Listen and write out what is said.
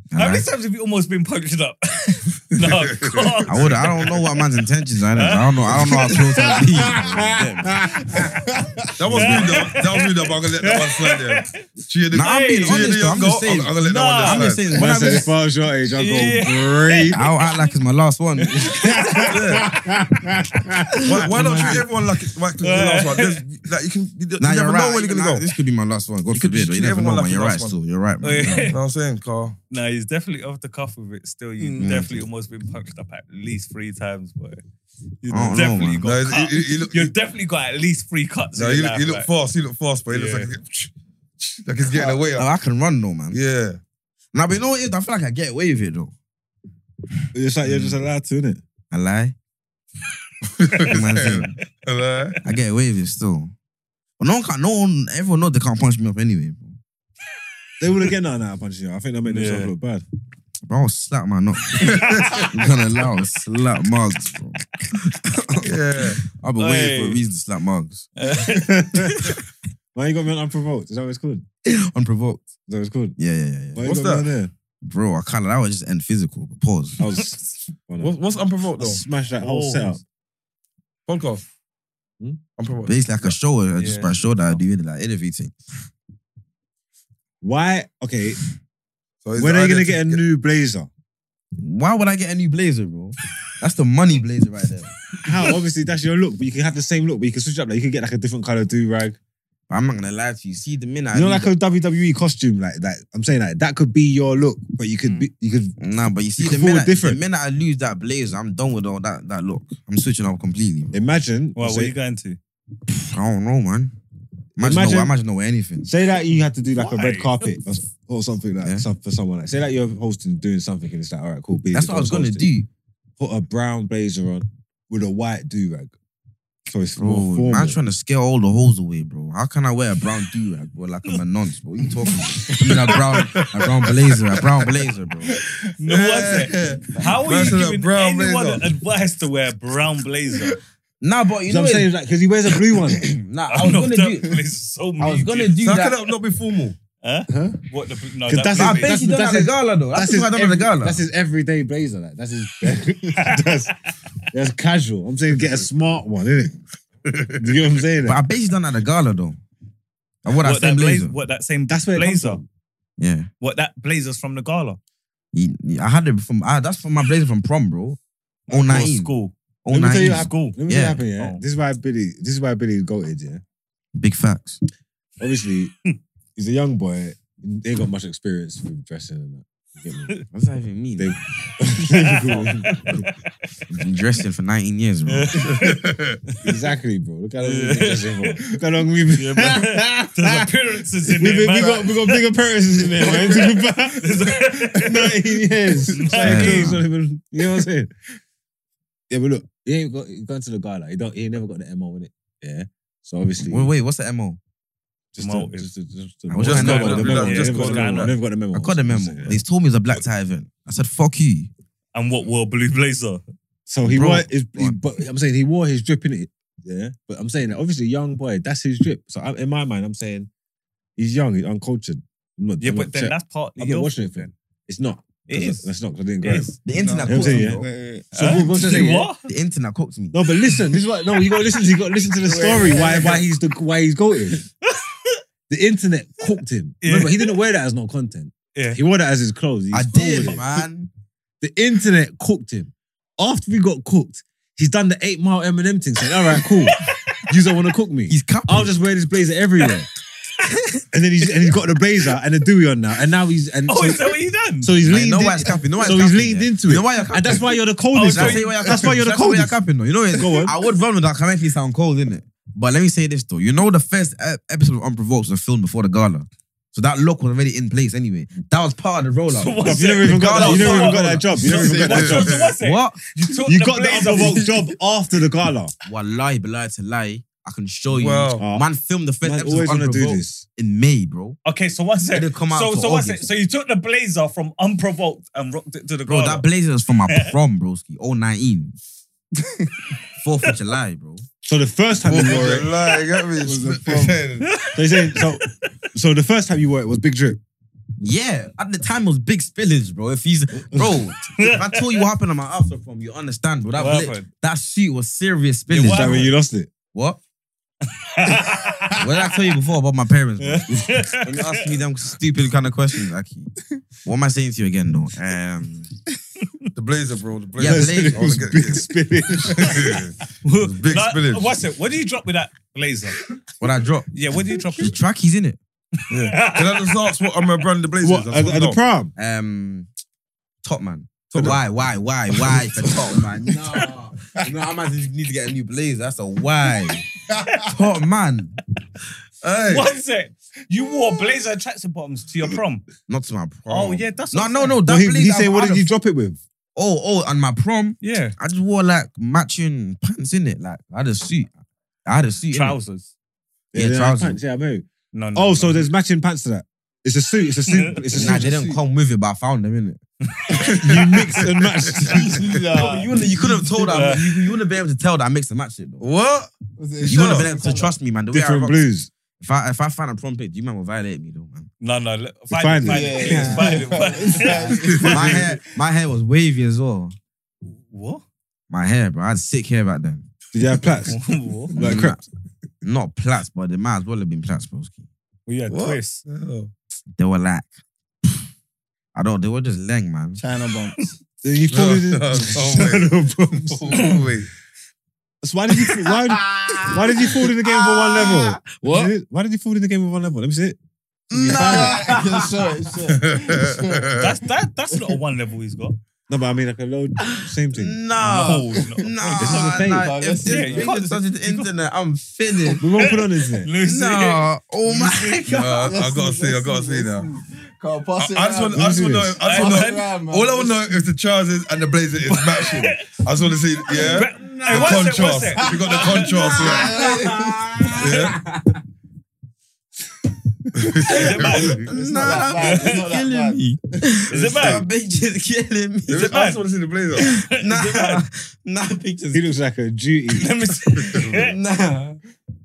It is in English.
And I, times have you almost been punched up? no, God. I would. I don't know what man's intentions are. innit? I don't know. I don't know how close I'd be. man. That was me though. That was me though, but I'm gonna let that one slide there. She had the- Nah, I'm being she had the honest, though. young I'm just girl. saying- I'm, I'm gonna let Nah, that I'm one just just slide. saying. When Man I said, be, if I was your age, I'd Yeah. go great. I'll act like it's my last one. Why, why not treat everyone like it's like the last one? There's, like you can, you, d- you Now never you're know right. where you're Nah, gonna go. This could be my last one. God You could forbid. just But you treat never know, man. everyone like You're your right. last one. Still, you're right, man. Yeah. You know what I'm saying, Carl? No, he's definitely off the cuff with it still. You Mm. definitely almost been punched up at least three times, boy. You I don't know, definitely man. got No, cut. he- he- he look- you he- definitely got at least three cuts. No, in you your look, life, you look like. fast. You look fast, but he looks Yeah. like he's, like he's getting away. No, Oh, I can run though, man. Yeah. Now, but you know what it is? I feel like I get away with it though. It's like you're just allowed to, innit? I lie. Man, saying, Hello? I get away with it still. But no one can. No one. Everyone knows they can't punch me up anyway. Bro. They would have get nothing out of punching you. I think that made themselves Yeah. look bad. Bro, I'll slap man up. I'm gonna allow I'll slap mugs, bro. Yeah. I've been waiting for Hey. a reason to slap mugs. Why you got me on unprovoked? Is that what it's called? Unprovoked. Is that what it's called? Yeah, yeah, yeah. yeah. Why you What's got that? me on there? Bro, I can't. That would just end physical. But pause. I was. Oh, no. What, what's unprovoked I though? smashed that whole Balls. setup. Podcast. Hmm? Unprovoked. Basically, like a show. I just Yeah. by show that I do it, like innovating. Why? Okay, So is when the are you idea gonna to get a new blazer? Why would I get a new blazer, bro? That's the money blazer right there. How? Obviously, that's your look, but you can have the same look, but you can switch it up. Like you can get like a different color do rag. But I'm not gonna lie to you. See the minute You know, I like do a WWE costume, like that. I'm saying like that could be your look, but you could be, you could. that- Nah, but you see You the can fall minute, the different. minute I lose that blazer, I'm done with all that that look. I'm switching up completely. Bro. Imagine, well, what are say, you going to? I don't know, man. Imagine, Imagine- no, imagine no way anything. say that you had to do like a red Why? carpet or, or something like Yeah. some, for someone. Like say that you're hosting, doing something, and it's like, all right, cool. be That's the what I was gonna hosting. do. Put a brown blazer on with a white do rag, so it's more Bro, formal. man, trying to scare all the holes away, bro. How can I wear a brown do rag, bro? Like I'm a nonce, bro. What you talking? About? You know, a brown, a brown blazer, a brown blazer, bro. No, what's it? How are you Versus a giving brown anyone blazer. advice to wear a brown blazer? Nah, but you You know know, what I'm saying? Like, because he wears a blue one. it- nah, I was No, gonna that do. place is so I was mean, gonna dude. do So how that. could that not be formal? Huh? Huh? What the? No, 'Cause that that's Nah, I his- bet place that's- you done that's at the his- gala though. That's, what I done at the gala. That's his everyday blazer. Like that's his. that's, that's casual. I'm saying get a smart one, isn't it? Do you know what I'm saying? But I bet you done at the gala though. I wore that what same that blazer? blazer. What that same? That's where it comes blazer. Yeah. What that blazer's from the gala? He- he- I had it from I, that's from my blazer from prom, bro. Oh Or nine. school? Oh Let me tell you nine. what happened. School. Let me Yeah. tell you what happened, yeah. Oh. This is why Billy. This is why Billy goated, yeah. Big facts. Obviously, he's a young boy. They got much experience with dressing and that. You get me? What's that even mean? They- been dressing for 19 years, bro. exactly, bro. Look how long we've Yeah. been dressing for. Look how long we've Yeah, been. but There's appearances in we, we, there, man. got, we got bigger appearances in there, man. There's a- 19 years. Nice. Like, it's not even- you know what I'm saying? Yeah, but look, he ain't got he gone to the gala. He don't he ain't never got the MO in it. Yeah. So obviously Wait, wait, what's the MO? just, to, Motive. just, to, just, to, I was just never gonna got the do memo. that, Yeah, just never got the gonna memo. do that. Never got the memo. I got the memo. They told me it's a black tie event. I said, fuck you. And what wore blue blazer? So he Bro, wore his go he, on. but I'm saying he wore his drip in it. Yeah. But I'm saying that obviously young boy, that's his drip. So I'm, in my mind, I'm saying he's young, he's uncultured. I'm not, Yeah, I'm but not then check- that's part. I'm not watching it for him. It's not. It is. That's not because I didn't It grow up. is. The internet No, cooked I'm me. bro. saying, So what- what Huh? was I saying? What? The internet cooked me. No, but listen. This is what. No, you got to listen. You got to listen to the story. Why? Why he's the? Why he's goated? The internet cooked him. Yeah. Remember, he didn't wear that as no content. Yeah. He wore that as his clothes. He's I cool did, with it. man. The internet cooked him. After we got cooked, he's done the eight mile Eminem thing. Said, "All right, cool. you don't want to cook me. He's capping. I'll just wear this blazer everywhere." and then he's and he's got the blazer and the dewy on now, and now he's and Oh, so, is that what you done? so he's Like, you leaned. know in- why it's capping. You know why so it's he's capping, leaned yeah? into You it, know why you're capping. and that's why you're the coldest. Oh, Should I though. tell you why you're That's capping? why you're the Should I tell you coldest. capping, though. You know, it's- Go on. I would run with that. Can actually sound cold, innit? But let me say this though. You know, the first ep- episode of Unprovoked was filmed before the gala, so that look was already in place anyway. That was part of the rollout. So Bruv, what's You never it? even got that. You Gala's never even not got on. that job. You never Sorry, even got that yeah. job. So what's it? What? You took You the got that blazer other off. job after the gala. Wallahi, lie to lie, I can show you. Wow. Oh, Man, filmed the first man, episode of Unprovoked this. in May, bro. Okay, so what's It it? didn't come out So, till so what's it? August. So you took the blazer from unprovoked and rocked it to the Bro, ground. that blazer is from my prom, broski. 019. 4th of July, bro. So the first time Oh, Fourth you of wore it, July, you get me? Was a so, you're saying, so so the first time you wore it was big drip. Yeah, at the time it was big spillage, bro. If he's bro, if I told you what happened on my after prom, you understand, bro. That What bla- happened? that suit was serious spillage. Is that bro. when you lost it? what? What did I tell you before about my parents? Bro? when you ask me them stupid kind of questions, like, what am I saying to you again, though? Um, The blazer, bro. The Yeah, Oh, blazer. blazer. It I was wanna get- big spillage. Big Like, spillage. What's it? What do you drop with that blazer? what I dropped? Yeah, what do you drop? The track he's in it. Can I just ask what I'm a brand the blazer? What at, at the prom? Um, top man. why, why, why, why for top man? No, no, I might need to get a new blazer. That's a why. top man. Hey. What's it? You wore blazer and tracksuit bottoms to your prom. Not to my prom. Oh, yeah, that's No, what- no, no. That Well, he, he blazer said, I'm "What out did you of- drop it with?" Oh, oh, on my prom, Yeah, I just wore like matching pants in it. Like I had a suit. I had a suit. innit? trousers. Yeah, trousers. pants, yeah, I know. No, no. Oh, no. so there's matching pants to that. It's a suit. It's a suit. It's a suit. Nah, they didn't come with it, but I found them in it. You mix and match. Nah. You, wouldn't- you could have told that. You, you wouldn't have been able to tell that I mixed and matched it though. What? Was it You short? wouldn't have been able to trust me, man. The way I Different rock- blues. If I if I find a prom pic, you man will violate me though, man. No, no. look, Find Find it. it. Find it. Yeah. Find it. Find it. my hair, my hair was wavy as well. What? My hair, bro. I had sick hair back then. Did you have plaits? What? Like Nah, crap. Not plaits, but they might as well have been plaits, broski. We had What? Uh. twists. They were like, I don't. They were just leng, man. China bumps. You probably did. No, no Oh, wait. So why did you? Why? Why did you fall in the game with one level? Ah. What? Why did you fall in the game with one level? Let me see it. Nah. short, short. That's that. That's not a one level he's got. No, but I mean like a low, same thing. Oh, No. No, no. Nah, This is a thing, nah, fam. if This is a this thing. thing is on the internet, I'm finished. We won't put on this thing. Lucy. Nah, oh my No, god. I, Uh, I gotta see. I gotta see now. Can't pass I, it I just want. I just want to know. I just want to know. All I want to know if the trousers and the blazer is matching. I just want to see. Yeah. But- The Hey, what's it? contrast. What's it? You got the contrast. Yeah. yeah. Is it bad? It's Nah, not that bad. It's not that killing bad. me. Is it bad? That picture's killing me. I it just bad? want to see the blazer. it Nah, bad? nah, pictures. He looks like a duty. Let me see. Nah.